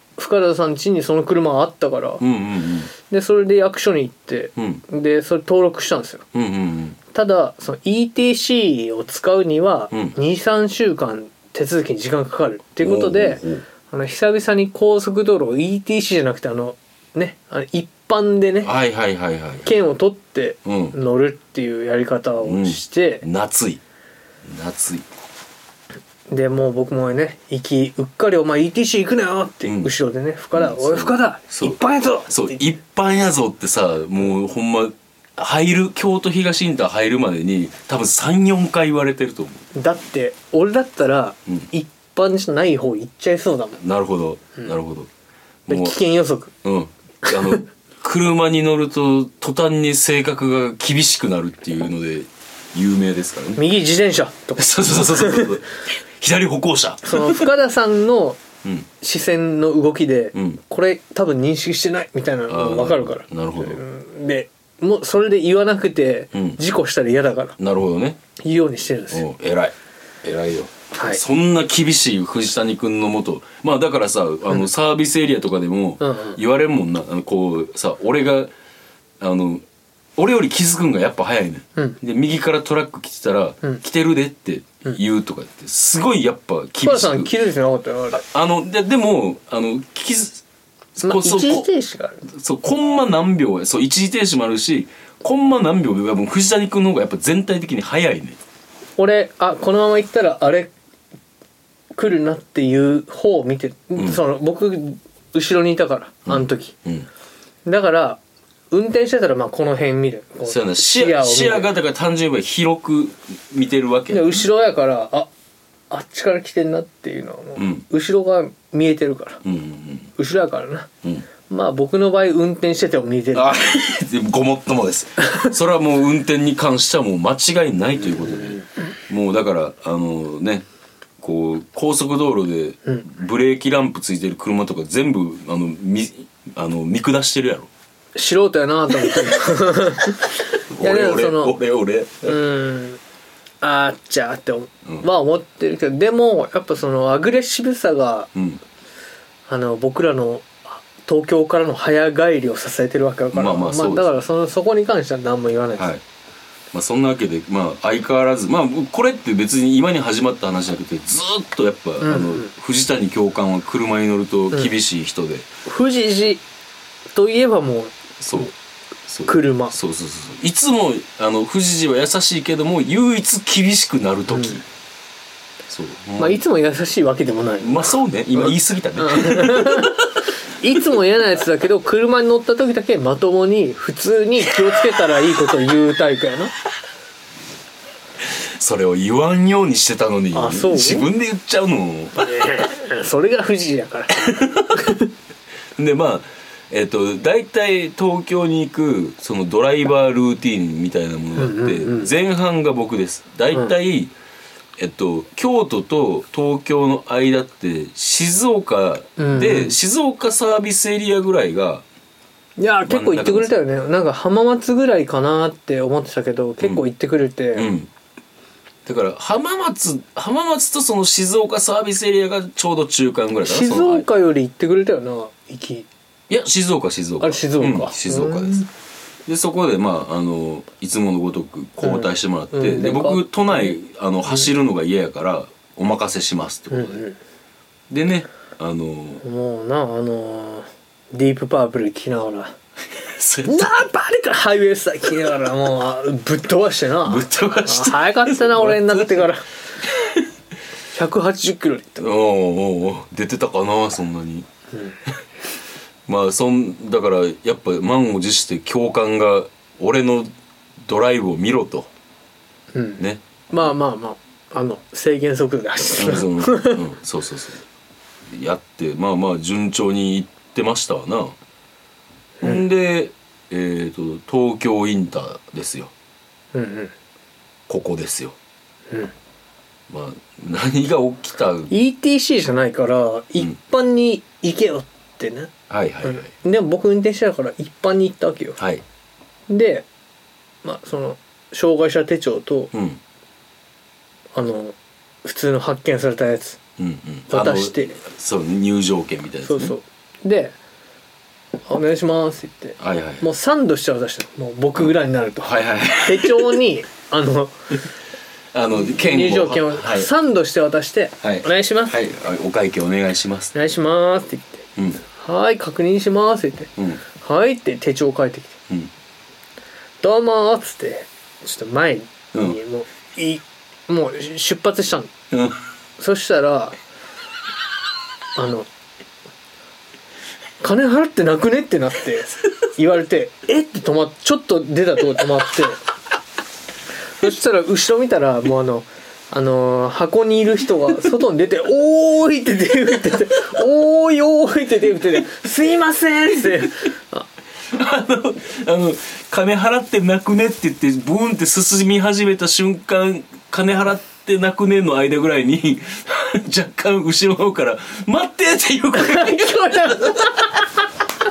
深田さん家にその車があったから、うんうんでそれで役所に行ってう、んでそれ登録したんですようんうんうんただその ETC を使うにはうん23週間手続きに時間かかるっていうことでおうおうおうあの久々に高速道路を ETC じゃなくてあのねあの一般でねはいはいはいはい券を取ってうん乗るっていうやり方をして、夏い夏いでもう僕もね行きうっかり「お前 ETC 行くなよ」ってうん後ろでね「深田うんおい深田そう一般やぞ!」そうって一般やぞってさもうほんま入る京都東インター入るまでに多分34回言われてると思だって俺だったらうん一般じゃない方行っちゃいそうだもんうなるほど、なるほども危険予測ううんあの車に乗ると途端に性格が厳しくなるっていうので有名ですからね右自転車と かそうそうそうそうそう 左歩行者その深田さんのうん視線の動きで、うんこれ多分認識してないみたいなのが分かるからあーなるほどうんでもうそれで言わなくて、うん事故したら嫌だからなるほどね言うようにしてるんですよおう偉い偉いよ、はいそんな厳しい藤谷君のもとまあだからさあのサービスエリアとかでもうんうん言われるもんな、あのこうさ俺があの俺より気づくんがやっぱ早いね、うんで右からトラック来てたら「うん来てるで」って言うとかってすごいやっぱ深厳田さんしく気づいてなかったよあれあのででもあの気づまあ、こ一そう時こ停止があるそうコンマ何秒やそう一時停止もあるしコンマ何秒で多分藤谷君の方がやっぱ全体的に早いね俺あこのまま行ったらあれ来るなっていう方を見て、その僕後ろにいたからあの時、うんだから運転してたらまあこの辺見るこそうやな視野視野がだから単純に言えば広く見てるわけで後ろやからああっちから来てんなっていうのはもう、うん後ろが見えてるからうんうん後ろやからなうんうんまあ僕の場合運転してても見えてるあでもごもっともです それはもう運転に関してはもう間違いないということでもうだからあのねこう高速道路でブレーキランプついてる車とか全部あの見あの見下してるやろ素人やなと思っていや俺でも俺その俺俺 うんあーっちゃーって思,、まあ思ってるけどでもやっぱそのアグレッシブさがうんあの僕らのあ東京からの早帰りを支えてるわけだから、まあまあそうですだからそのそこに関しては何も言わないです、はい。まあそんなわけで、まあ相変わらず、まあこれって別に今に始まった話じゃなくて、ずーっとやっぱ、んあの、藤谷教官は車に乗ると厳しい人で、富士寺といえばもうそう。そう車そうそうそうそう。いつも、あの、藤次は優しいけども、唯一厳しくなる時うんそう。まあいつも優しいわけでもない、まあそうね。今言い過ぎたね。いつも嫌なやつだけど車に乗った時だけまともに普通に気をつけたらいいことを言うタイプやなそれを言わんようにしてたのに、あそう自分で言っちゃうの。それが富士寺だからでまあえっと大体東京に行くそのドライバールーティーンみたいなものがあって、うんうんうん前半が僕です大体、えっと京都と東京の間って静岡で、うんうん静岡サービスエリアぐらいがいや結構行ってくれたよねなんか浜松ぐらいかなって思ってたけど結構行ってくれて、うんだから浜松浜松とその静岡サービスエリアがちょうど中間ぐらいかな静その間岡より行ってくれたよな行きいや静岡静岡あれ静岡うん静岡ですでそこでまああのいつものごとく交代してもらって、うんうんでなんか僕都内あの走るのが嫌やからお任せしますってうこんとで、でねあのうんもうなあのーディープパープル聴きながらなそうやってあバリかハイウェイスター聴きながらもうあぶっ飛ばしてなぶっ飛ばして早かったな俺になって から180キロで行ったおうおうおう出てたかなそんなに、 まあそんだからやっぱ満を持して教官が俺のドライブを見ろとうんねまあまあまああの制限速度で走ってうんた そのうんそうそうそうやってまあまあ順調にいってましたわな、ほんで、えー、と東京インターですようんうんここですよ、うんまあ何が起きたはい ETC じゃないから一般に行けよってね、はいはい、うんでも僕運転してたから一般に行ったわけよはいでまあその障害者手帳と、うんうんあの普通の発見されたやつうん渡してあのそう入場券みたいなやつそね、うそうで「お願いします」って言ってはいはいもうサンドして渡したのもう僕ぐらいになると、はいはい手帳にあの あの券を入場券をはい、サンドして渡して「はいお願いします」はい、お会計お願いしまおす願いします」って言ってうん「はーい確認します」って言ってうん「はい」って手帳返ってきてうん「どうも」っつってちょっと前にうもう,、いもう出発したのうんそしたら、あの、金払ってなくねってなって、言われてえって止まっちょっと出たとこ止まってそしたら後ろ見たらもうあの。あのー箱にいる人が外に出て「 おーい!」って手振ってて「おーいおーい!」って手振ってて「すいません!」ってあのあの金払ってなくねって言ってブーンって進み始めた瞬間金払ってなくねの間ぐらいに 若干後ろの方から「待って!」っていう声が聞こ